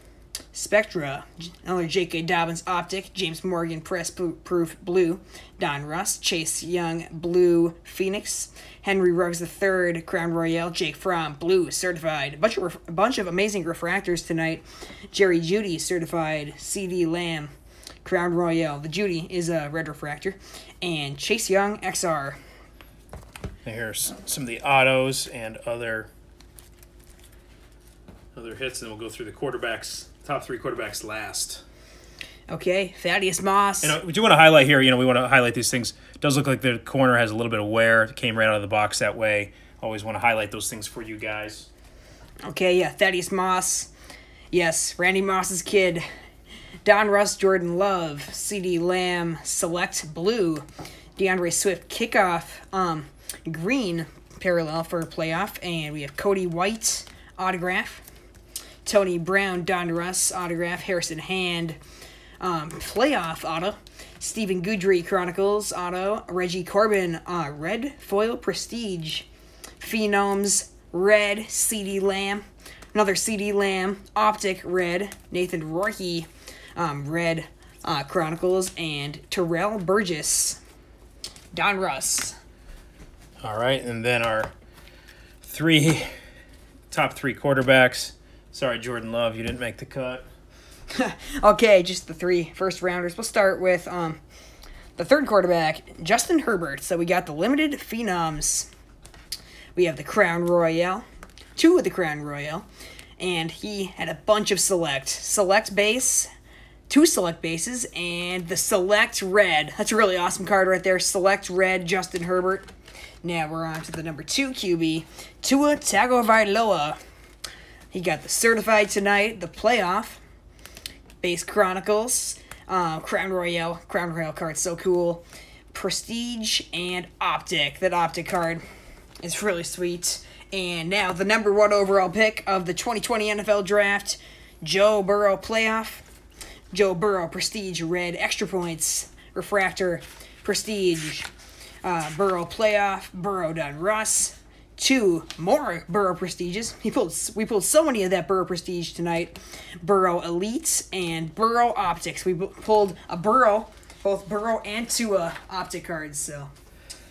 Spectra, another J.K. Dobbins optic, James Morgan press proof blue, Donruss, Chase Young blue Phoenix, Henry Ruggs III Crown Royale, Jake Fromm blue certified, a bunch of a bunch of amazing refractors tonight. Jerry Jeudy certified, CeeDee Lamb Crown Royale. The Jeudy is a red refractor, and Chase Young XR. Here's some of the autos and other other hits, and we'll go through the quarterbacks, top three quarterbacks last. Okay, Thaddeus Moss. And uh, we do want to highlight here. You know, we want to highlight these things. It does look like the corner has a little bit of wear. It came right out of the box that way. Always want to highlight those things for you guys. Okay, yeah, Thaddeus Moss. Yes, Randy Moss's kid. Donruss, Jordan Love, CeeDee Lamb, Select Blue, DeAndre Swift kickoff, um, green parallel for playoff, and we have Cody White autograph, Tony Brown, Donruss autograph, Harrison Hand, um, playoff auto, Stephen Guidry Chronicles auto, Reggie Corbin uh, red foil prestige, Phenoms red CeeDee Lamb, another CeeDee Lamb optic red, Nathan Rourke um, red uh, Chronicles, and Terrell Burgess, Donruss. All right, and then our three top three quarterbacks. Sorry, Jordan Love, you didn't make the cut. Okay, just the three first rounders. We'll start with um, the third quarterback, Justin Herbert. So we got the limited phenoms. We have the Crown Royale, two of the Crown Royale, and he had a bunch of select. Select base, two select bases, and the select red. That's a really awesome card right there. Select red, Justin Herbert. Now we're on to the number two QB, Tua Tagovailoa. He got the certified tonight, the playoff. Base Chronicles, uh, Crown Royale, Crown Royale card, so cool. Prestige and Optic. That Optic card is really sweet. And now the number one overall pick of the 2020 NFL Draft, Joe Burrow playoff. Joe Burrow Prestige Red Extra Points Refractor Prestige uh, Burrow playoff. Burrow Donruss. Two more Burrow prestiges. He pulled we pulled so many of that Burrow prestige tonight. Burrow Elites and Burrow Optics. We pulled a Burrow, both Burrow and Tua optic cards. So